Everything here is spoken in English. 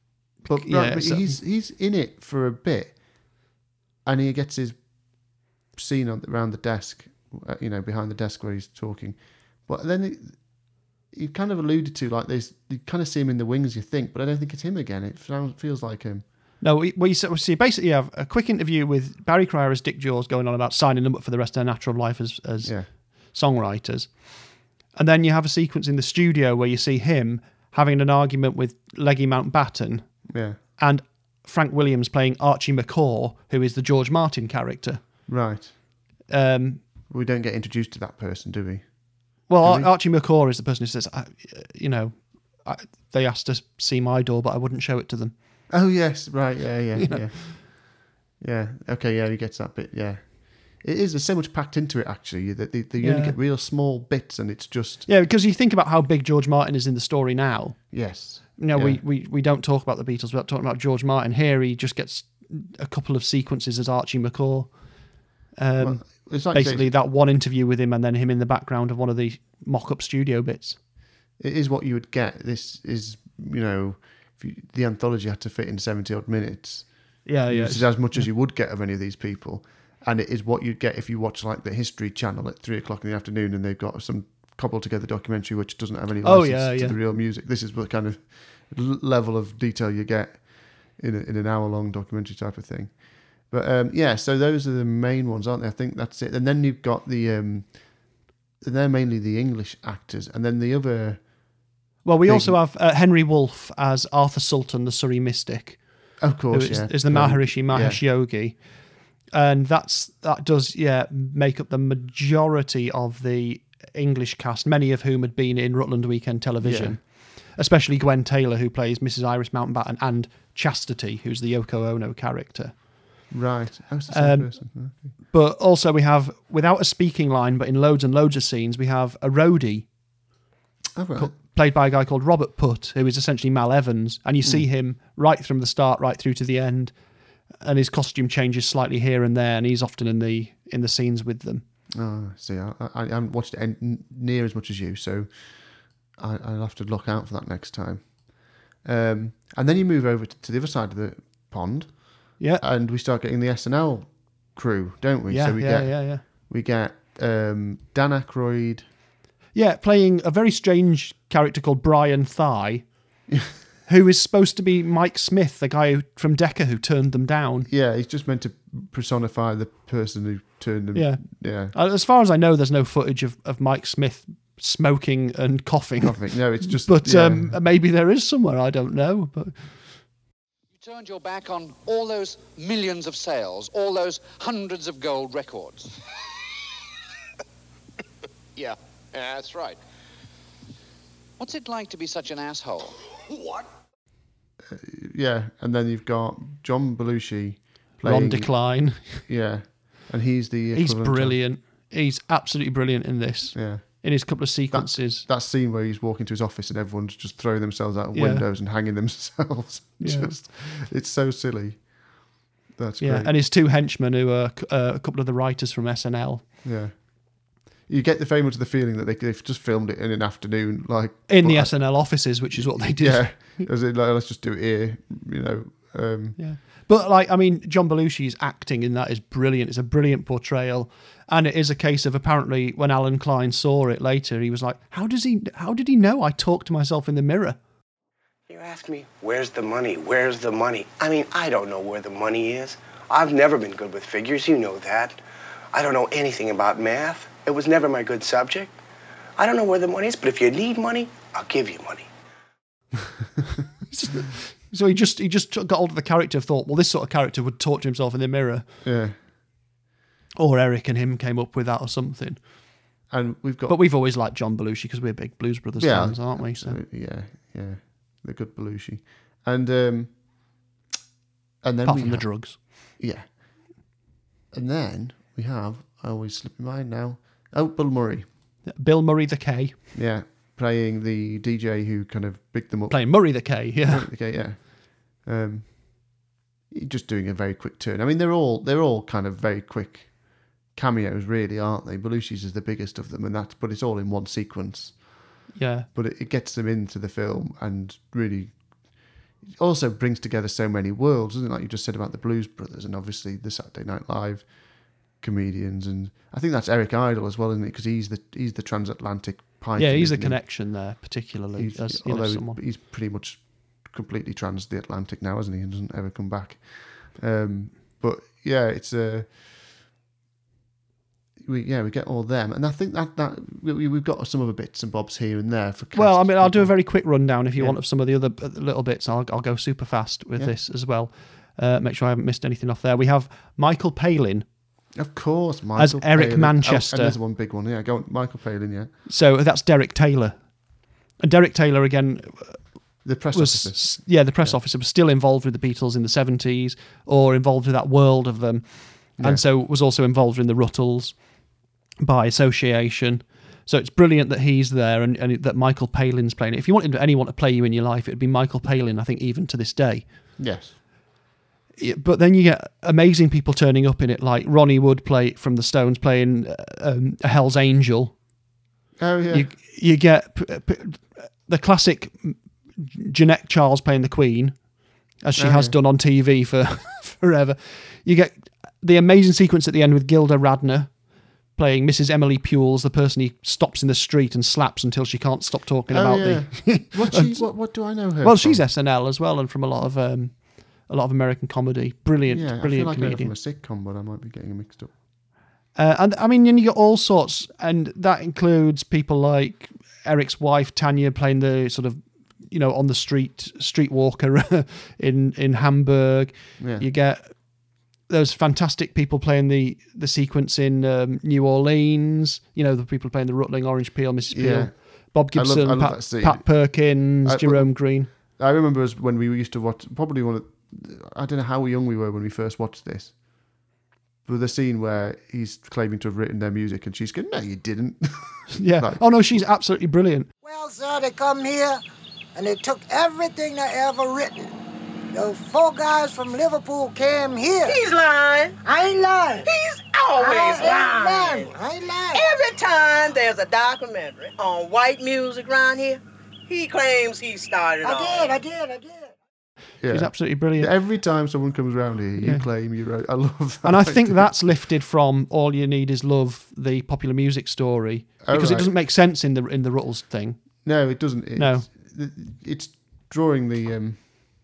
But, yeah, right, but so- he's he's in it for a bit, and he gets his scene on around the desk, uh, you know, behind the desk where he's talking. But then it, you kind of alluded to like this. You kind of see him in the wings, you think, but I don't think it's him again. It sounds, feels like him. No, we, we we see basically you have a quick interview with Barry Cryer as Dick Jaws going on about signing them up for the rest of their natural life as, as Yeah. Songwriters. And then you have a sequence in the studio where you see him having an argument with Leggy Mountbatten Yeah. and Frank Williams playing Archie McCaw, who is the George Martin character. Right. Um, We don't get introduced to that person, do we? well, Do we? Archie McCaw is the person who says, I, you know, I, they asked to see my door, but I wouldn't show it to them. Oh yes, right, yeah, yeah, You know? yeah, yeah. Okay, yeah, he gets that bit. Yeah, it is. There's so much packed into it actually that they, they only get real small bits, and it's just Yeah, because you think about how big George Martin is in the story now. yes. You know, yeah. we, we, we don't talk about the Beatles without talking about George Martin. Here, he just gets a couple of sequences as Archie McCaw. Um, Well, it's like basically, that one interview with him and then him in the background of one of the mock up studio bits. it is what you would get. This is you know if you, the anthology had to fit in seventy odd minutes. Yeah, yeah, This is it's- as much as you would get of any of these people, and it is what you'd get if you watch like the History Channel at three o'clock in the afternoon, and they've got some cobbled together documentary which doesn't have any Oh, license yeah, to yeah. the real music. This is the kind of level of detail you get in, a, in an hour long documentary type of thing. But um, yeah, so those are the main ones, aren't they? I think that's it. And then you've got the um, they're mainly the English actors, and then the other. Well, we also have uh, Henry Woolf as Arthur Sultan, the Surrey mystic. Of course, is, yeah. is the Maharishi Mahesh yeah. Yogi, and that's that does yeah make up the majority of the English cast, many of whom had been in Rutland Weekend Television, especially Gwen Taylor, who plays Mrs. Iris Mountbatten, and Chastity, who's the Yoko Ono character. Right, the same Um, person. But also we have, without a speaking line, but in loads and loads of scenes, we have a roadie Oh, right. co- played by a guy called Robert Putt, who is essentially Mal Evans, and you see him right from the start, right through to the end, and his costume changes slightly here and there, and he's often in the in the scenes with them. Oh, see, I, I, I haven't watched it near as much as you, so I, I'll have to look out for that next time. Um, and then you move over to, to the other side of the pond, Yeah, and we start getting the SNL crew, don't we? yeah, so we yeah, get yeah, yeah. we get um, Dan Aykroyd. Yeah, playing a very strange character called Brian Thigh, who is supposed to be Mike Smith, the guy who, from Decca who turned them down. Yeah, he's just meant to personify the person who turned them. Yeah. Yeah. Uh, As far as I know, there's no footage of, of Mike Smith smoking and coughing. Coughing. No, it's just. But yeah. um, maybe there is somewhere. I don't know. But You turned your back on all those millions of sales, all those hundreds of gold records. yeah, yeah, that's right. What's it like to be such an asshole? What? Yeah, and then you've got John Belushi playing. Ron Decline, Yeah, and he's the. he's equivalent of- brilliant. He's absolutely brilliant in this. yeah. In his couple of sequences. That scene where he's walking to his office and everyone's just throwing themselves out of Yeah. windows and hanging themselves. Yeah. just, it's so silly. That's yeah, great. and his two henchmen, who are uh, a couple of the writers from SNL, yeah. You get the very much the feeling that they, they've just filmed it in an afternoon, like in the but- SNL offices, which is what they did. Yeah, as in, like, let's just do it here, you know. Um, Yeah. But like, I mean, John Belushi's acting in that is brilliant. It's a brilliant portrayal, and it is a case of apparently when Allen Klein saw it later, he was like, "How does he? How did he know I talked to myself in the mirror?" You ask me, where's the money? Where's the money? I mean, I don't know where the money is. I've never been good with figures, you know that. I don't know anything about math. It was never my good subject. I don't know where the money is, but if you need money, I'll give you money. So he just he just got hold of the character, thought, well, this sort of character would talk to himself in the mirror, yeah, or Eric and him came up with that or something. and we've got. But we've always liked John Belushi because we're big Blues Brothers yeah, fans, aren't we? So yeah, yeah, the good Belushi, and um, and then apart we from the drugs, yeah, and then we have. I always slip my mind now. Oh, Bill Murray, Bill Murray the K, yeah, playing the DJ who kind of picked them up. playing Murray the K, yeah. Okay, yeah. Um, just doing a very quick turn. I mean, they're all they're all kind of very quick cameos, really, aren't they? Belushi's is the biggest of them, and that's but it's all in one sequence. Yeah. But it, it gets them into the film and really it also brings together so many worlds, doesn't it? Like you just said about the Blues Brothers and obviously the Saturday Night Live comedians, and I think that's Eric Idle as well, isn't it? Because he's the he's the transatlantic python. yeah, he's the isn't he? connection there, particularly He's, as know, although someone. he's pretty much completely trans the Atlantic now, isn't he? And doesn't ever come back. Um, but yeah, it's a. we yeah we get all them, and I think that that we, we've got some other bits and bobs here and there for. Well, I mean, I'll do a very quick rundown if you Yeah. want of some of the other uh, little bits. I'll, I'll go super fast with Yeah. this as well. Uh, make sure I haven't missed anything off there. We have Michael Palin. Of course, Michael Eric Palin. Manchester. Oh, and there's one big one. Yeah, go on, Michael Palin. Yeah, So that's Derek Taylor. And Derek Taylor, again, the press was officer. yeah the press officer was still involved with the Beatles in the seventies or involved with that world of them, Yeah. and so was also involved in the Rutles by association. So it's brilliant that he's there and, and that Michael Palin's playing it. If you wanted anyone to play you in your life, it'd be Michael Palin. I think even to this day. Yes. But then you get amazing people turning up in it, like Ronnie Wood play from the Stones playing uh, um, a Hell's Angel. Oh yeah. You you get p- p- the classic Jeannette Charles playing the Queen, as she Oh, has yeah. done on TV for forever. You get the amazing sequence at the end with Gilda Radner playing Mrs. Emily Pules, the person he stops in the street and slaps until she can't stop talking oh about yeah. the. what, she, what what do I know her? well, from? she's SNL as well, and from a lot of um, a lot of American comedy. Brilliant, yeah. I brilliant feel like I know from a sitcom, but I might be getting it mixed up. Uh, and I mean, you get all sorts, and that includes people like Eric's wife Tanya playing the sort of, you know, on the street streetwalker in in Hamburg. Yeah. You get those fantastic people playing the the sequence in um, New Orleans. You know, the people playing the Rutling, Orange Peel, Mrs. Peel, Yeah. Bob I love- Gibson, I love Pat. Pat Perkins, I- Jerome Green. I remember when we used to watch, probably one of, I don't know how young we were when we first watched this, but the scene where he's claiming to have written their music and she's going, no, you didn't. Yeah. Like- oh no, she's absolutely brilliant. Well, sir, they come here and they took everything they ever written. Those four guys from Liverpool came here. He's lying. I ain't lying. He's always I lying. lying. I ain't lying. Every time there's a documentary on white music around here, he claims he started I all. did, I did, I did. Yeah. She's absolutely brilliant. Every time someone comes around here, you Yeah. claim you wrote. I love that. And I think that's lifted from "All You Need Is Love," the popular music story, Oh, because it doesn't make sense in the in the Rutles thing. No, it doesn't. It's, No. It's drawing the um,